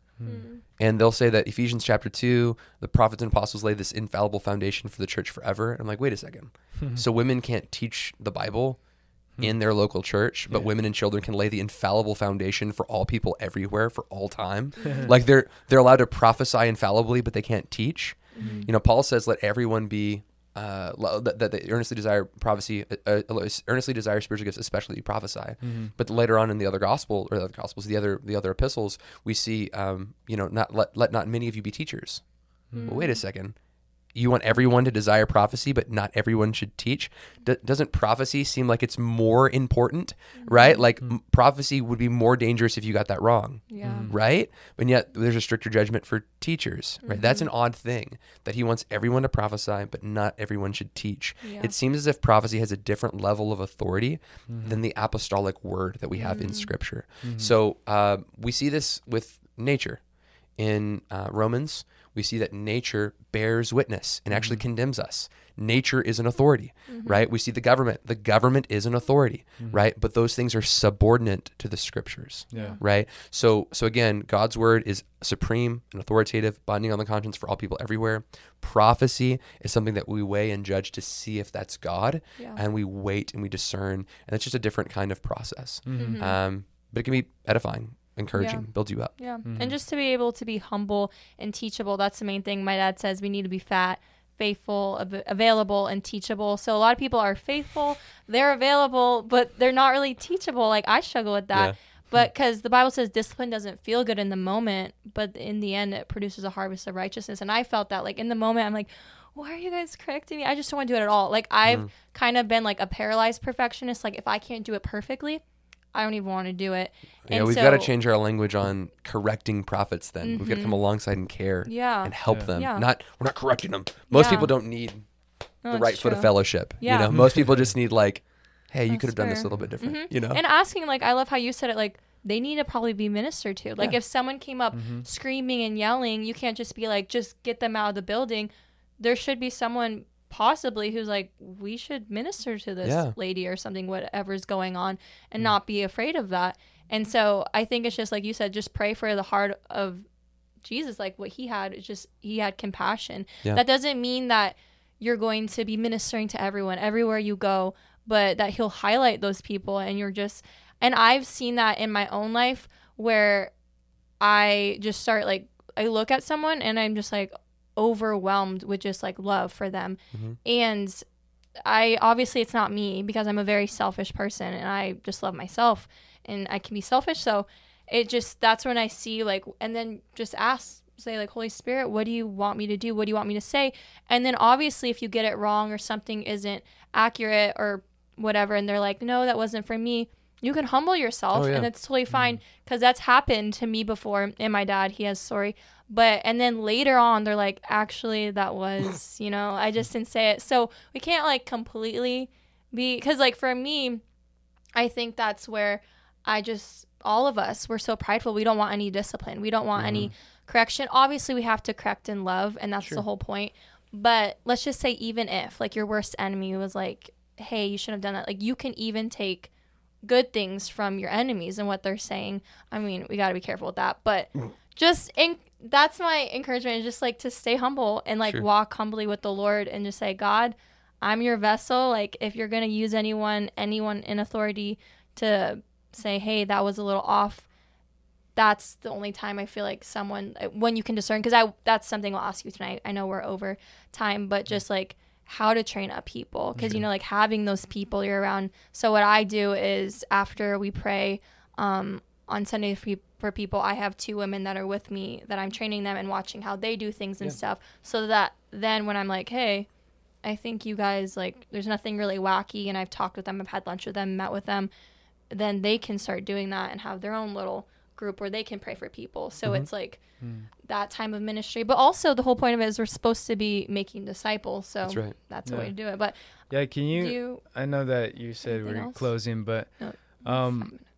Mm. Mhm. and they'll say that Ephesians chapter 2, the prophets and apostles lay this infallible foundation for the church forever. I'm like, wait a second. so women can't teach the Bible in their local church, but Yeah. women and children can lay the infallible foundation for all people everywhere for all time. like they're they're allowed to prophesy infallibly, but they can't teach. You know, Paul says, "Let everyone be." Uh, that, that they earnestly desire prophecy, uh, uh, earnestly desire spiritual gifts, especially prophesy. Mm-hmm. But later on in the other gospel or the other gospels, the other the other epistles, we see, um, you know, not let let not many of you be teachers. Well, wait a second. You want everyone to desire prophecy, but not everyone should teach. D- doesn't prophecy seem like it's more important, mm-hmm. right? Like mm-hmm. m- prophecy would be more dangerous if you got that wrong, Yeah. Mm-hmm. right? And yet there's a stricter judgment for teachers, right? That's an odd thing that he wants everyone to prophesy, but not everyone should teach. Yeah. It seems as if prophecy has a different level of authority than the apostolic word that we have in Scripture. So uh, we see this with nature in uh, Romans, we see that nature bears witness and actually condemns us. Nature is an authority, right? We see the government. The government is an authority, right? But those things are subordinate to the scriptures, Yeah. right? So, so again, God's word is supreme and authoritative, binding on the conscience for all people everywhere. Prophecy is something that we weigh and judge to see if that's God, Yeah. and we wait and we discern, and it's just a different kind of process. Mm-hmm. Um, but it can be edifying, encouraging, Yeah. builds you up. Yeah. Mm-hmm. And just to be able to be humble and teachable, that's the main thing. My dad says we need to be fat, faithful, av- available, and teachable. So a lot of people are faithful, they're available, but they're not really teachable. Like I struggle with that. Yeah. But because the Bible says discipline doesn't feel good in the moment, but in the end it produces a harvest of righteousness. And I felt that like in the moment, I'm like, why are you guys correcting me? I just don't want to do it at all. Like I've Mm. kind of been like a paralyzed perfectionist. Like if I can't do it perfectly, I don't even want to do it. Yeah, And we've got to change our language on correcting prophets. Then we've got to come alongside and care Yeah. and help Yeah. them. Yeah. Not we're not correcting them. Most Yeah. people don't need No, the it's right foot of fellowship. Yeah. You know, most people just need like, hey, you That's could have done this a little bit different. Mhm. You know, And asking, like, I love how you said it, like, they need to probably be ministered to. Like, Yeah. if someone came up Mm-hmm. screaming and yelling, you can't just be like, just get them out of the building. There should be someone possibly who's like, we should minister to this Yeah. lady or something, whatever's going on, and mm. not be afraid of that. And so I think it's just like you said, just pray for the heart of Jesus, like what he had. It's just, he had compassion. Yeah. That doesn't mean that you're going to be ministering to everyone everywhere you go, but that he'll highlight those people and you're just and I've seen that in my own life where I just start like I look at someone and I'm just like overwhelmed with just like love for them. Mhm. And I obviously it's not me because I'm a very selfish person and I just love myself and I can be selfish so it just that's when I see like and then just ask say like Holy Spirit what do you want me to do what do you want me to say and then obviously if you get it wrong or something isn't accurate or whatever and they're like no that wasn't for me you can humble yourself Oh, yeah. and it's totally fine because that's happened to me before and my dad he has sorry but and then later on they're like actually that was you know i just didn't say it. So we can't like completely be because like for me i think that's where i just all of us we're so prideful. We don't want any discipline. We don't want any mm-hmm. correction. Obviously we have to correct in love and that's Sure. the whole point. But let's just say even if like your worst enemy was like hey you shouldn't have done that. Like you can even take good things from your enemies and what they're saying. I mean, we got to be careful with that, but mm. just in, that's my encouragement is just like to stay humble and like Sure. walk humbly with the Lord and just say, God, I'm your vessel. Like if you're going to use anyone, anyone in authority to say, hey, that was a little off. That's the only time I feel like someone when you can discern because I that's something I'll ask you tonight. I know we're over time, but just like how to train up people because you know like having those people you're around so what i do is after we pray um, on sunday for, for people i have two women that are with me that i'm training them and watching how they do things and Yeah. stuff so that then when i'm like hey i think you guys like there's nothing really wacky and i've talked with them i've had lunch with them met with them then they can start doing that and have their own little group where they can pray for people so Mhm. it's like that time of ministry but also the whole point of it is we're supposed to be making disciples so That's right. that's a Yeah. way to do it. But Yeah, can you, you I know that you said we're else? closing, but No, um